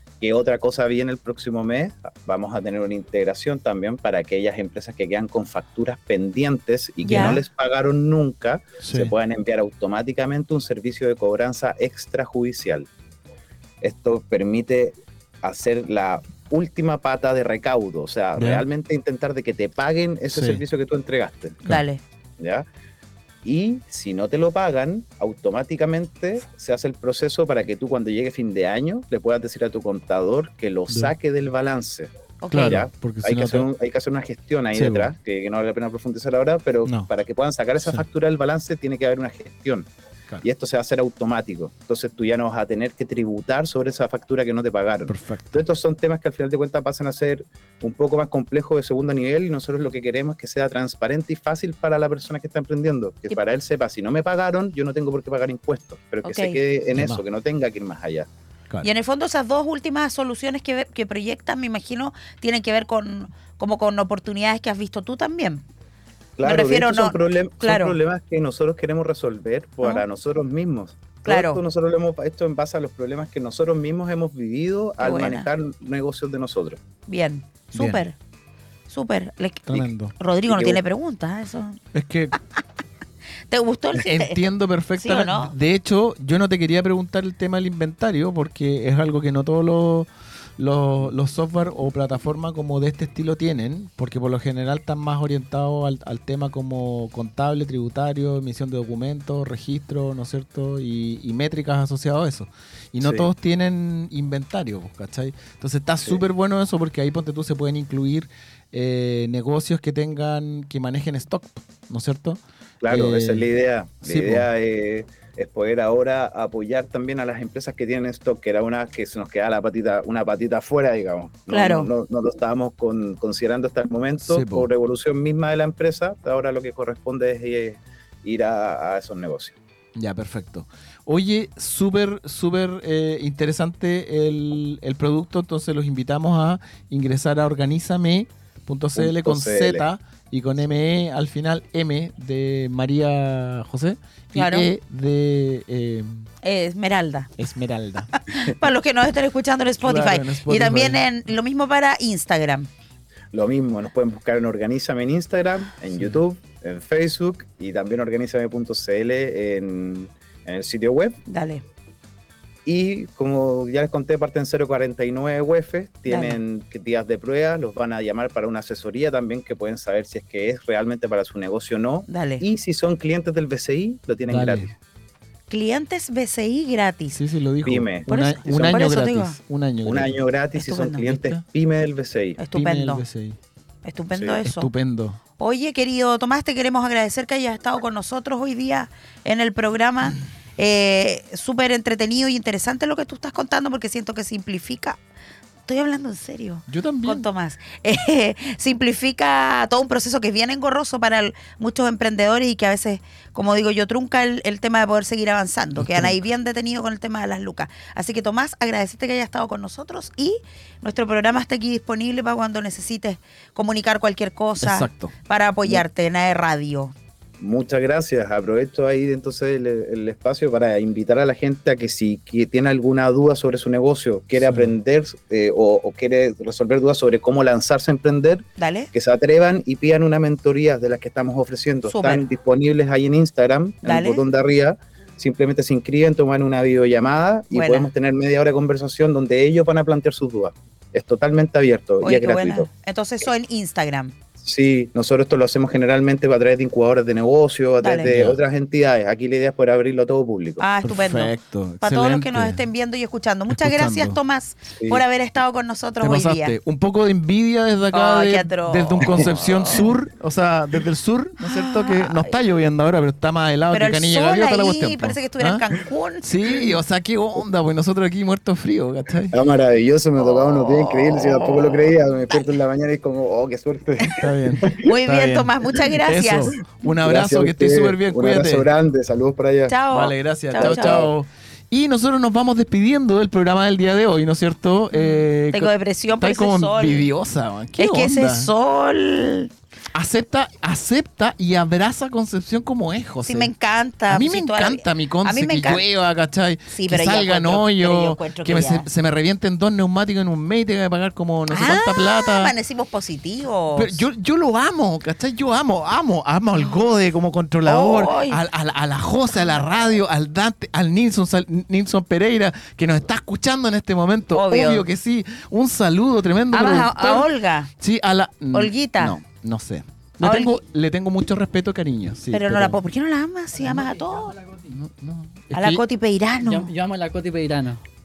Que otra cosa viene el próximo mes, vamos a tener una integración también para aquellas empresas que quedan con facturas pendientes y que Ya. no les pagaron nunca, Sí. se puedan enviar automáticamente un servicio de cobranza extrajudicial. Esto permite hacer la última pata de recaudo, o sea, Ya. realmente intentar de que te paguen ese Sí. servicio que tú entregaste, dale. ¿ya? Y si no te lo pagan, automáticamente se hace el proceso para que tú cuando llegue fin de año le puedas decir a tu contador que lo Ya. saque del balance. Ok. Claro, Ya, porque si Hay que, no. hacer te- un- hay que hacer una gestión ahí Sí, bueno. detrás, que, que no vale la pena profundizar ahora, pero No. para que puedan sacar esa Sí. factura del balance tiene que haber una gestión. Claro. Y esto se va a hacer automático. Entonces tú ya no vas a tener que tributar sobre esa factura que no te pagaron. Perfecto. Entonces, estos son temas que al final de cuentas pasan a ser un poco más complejos de segundo nivel y nosotros lo que queremos es que sea transparente y fácil para la persona que está emprendiendo. Que Y- para él sepa, si no me pagaron, yo no tengo por qué pagar impuestos, pero que Ok. se quede en Ya eso, va. que no tenga que ir más allá. Claro. Y en el fondo esas dos últimas soluciones que, ve- que proyectas, me imagino, tienen que ver con como con oportunidades que has visto tú también. Claro, de refiero, hecho, no, son, problem- son claro. problemas que nosotros queremos resolver para nosotros mismos. Todo Claro. esto nosotros lo hemos esto en base a los problemas que nosotros mismos hemos vivido Qué al buena. manejar negocios de nosotros. Bien, Bien. súper, súper. Le- Tremendo. Rodrigo Y no que- tiene preguntas, ¿eh? eso. Es que. ¿Te gustó el Entiendo perfectamente. ¿Sí o no? De hecho, yo no te quería preguntar el tema del inventario porque es algo que no todos los, los, los software o plataformas como de este estilo tienen, porque por lo general están más orientados al, al tema como contable, tributario, emisión de documentos, registro, ¿no es cierto? Y, y métricas asociadas a eso. Y no Sí. todos tienen inventario, pues, ¿cachai? Entonces está Sí. súper bueno eso porque ahí ponte tú se pueden incluir eh, negocios que tengan, que manejen stock, ¿no es cierto? Claro, Eh, esa es la idea. La sí, po. idea eh, es poder ahora apoyar también a las empresas que tienen stock, que era una que se nos quedaba la patita, una patita afuera, digamos. No- Claro. No, no- no lo estábamos con- considerando hasta el momento Sí, po. por evolución misma de la empresa. Ahora lo que corresponde es eh, ir a, a esos negocios. Ya, perfecto. Oye, súper, súper eh, interesante el, el producto, entonces los invitamos a ingresar a organizame.cl con .cl. Z y con ME al final, M de María José y Claro. E de eh, Esmeralda? Esmeralda. Para los que nos están escuchando en Spotify. Claro, en Spotify. Y también en lo mismo para Instagram. Lo mismo, nos pueden buscar en Organízame en Instagram, en YouTube, en Facebook y también organízame.cl en, en el sitio web. Dale. Y como ya les conté, parten 049 UEF, tienen que- días de prueba, los van a llamar para una asesoría también que pueden saber si es que es realmente para su negocio o no. Dale. Y si son clientes del BCI, lo tienen Dale. gratis. Clientes BCI gratis. Sí, sí, lo dijo. Pyme. Un, Por a- eso- un por año eso te gratis. Un año Un gratis. año gratis si son Estupendo. clientes ¿Viste? pyme del BCI. Pyme del Estupendo. BCI. Estupendo Sí. eso. Estupendo. Oye, querido Tomás, te queremos agradecer que hayas estado con nosotros hoy día en el programa. Eh, Súper entretenido y interesante lo que tú estás contando porque siento que simplifica. Estoy hablando en serio. Yo también. con Tomás. Eh, simplifica todo un proceso que es bien engorroso para el- muchos emprendedores y que a veces, como digo yo, trunca el, el tema de poder seguir avanzando. Nos Quedan ahí trunca. bien detenidos con el tema de las lucas. Así que Tomás, agradecerte que hayas estado con nosotros y nuestro programa está aquí disponible para cuando necesites comunicar cualquier cosa Exacto. para apoyarte en AE Radio. Muchas gracias. Aprovecho ahí entonces el, el espacio para invitar a la gente a que si que tiene alguna duda sobre su negocio, quiere Sí. aprender eh, o, o quiere resolver dudas sobre cómo lanzarse a emprender, ¿Dale? que se atrevan y pidan una mentoría de las que estamos ofreciendo. Súper. Están disponibles ahí en Instagram, en Dale. el botón de arriba. Simplemente se inscriben, toman una videollamada y Buena. podemos tener media hora de conversación donde ellos van a plantear sus dudas. Es totalmente abierto y Oye, es qué gratuito. buena. Entonces, eso en Instagram. Sí, nosotros esto lo hacemos generalmente a través de incubadoras de negocio, a través Dale. de Ya. otras entidades. Aquí la idea es poder abrirlo a todo público. Ah, estupendo. Perfecto. Para todos los que excelente. nos estén viendo y escuchando. Muchas Escuchando. gracias, Tomás, Sí. por haber estado con nosotros Te hoy pasaste. día. Un poco de envidia desde acá, Ay, de- qué atroz. desde un Concepción Sur, o sea, desde el sur, ¿no es cierto? Que no está lloviendo ahora, pero está más helado Pero que el Canilla sol Gaviota ahí la cuestión. parece que po. estuviera en ¿Ah? Cancún. Sí, o sea, qué onda, pues nosotros aquí muertos frío, ¿cachai? Era Ah, maravilloso, me tocaba unos días increíbles, yo tampoco Oh. lo creía. Me despierto en la mañana y es como, oh, qué suerte. Está bien. Muy está bien, Tomás, muchas gracias. Eso, Un Gracias abrazo, a que estés ustedes, súper bien, Un cuídate. abrazo grande, saludos para allá. Chao. Vale, gracias. Chao, Chao, chao, chao. Y nosotros nos vamos despidiendo del programa del día de hoy, ¿no es cierto? Eh, Tengo depresión por Estás ese como sol. envidiosa, man. ¿Qué es que ese onda? sol. Acepta, acepta y abraza a Concepción como es, José. Sí, me encanta. A mí me Sí, toda la encanta vida. mi A mí Conce, me que encanta. llueva, ¿cachai? Sí, que pero ya salgan encuentro- pero yo hoyos, que, encuentro que me ya. se, se me revienten dos neumáticos en un mes y tenga que pagar como no sé Ah, cuánta plata. Amanecimos positivos. Pero yo, yo lo amo, ¿cachai? Yo amo, amo, amo al Gode como controlador, Ay. al- al- a la Jose, a la radio, al Dante, al Nilson, Sal- Nilson Pereira, que nos está escuchando en este momento. Obvio. que sí. Un saludo tremendo. Amas a, productor. a Olga, Sí, a la. mm, Olguita. No, no sé. Le A Olgu- tengo, le tengo mucho respeto, cariño. sí, pero no la puedo. ¿Por qué no la amas? Si amas a todos. No, no. Es A la que Coti Peirano. Yo, yo amo a la Coti Peirano.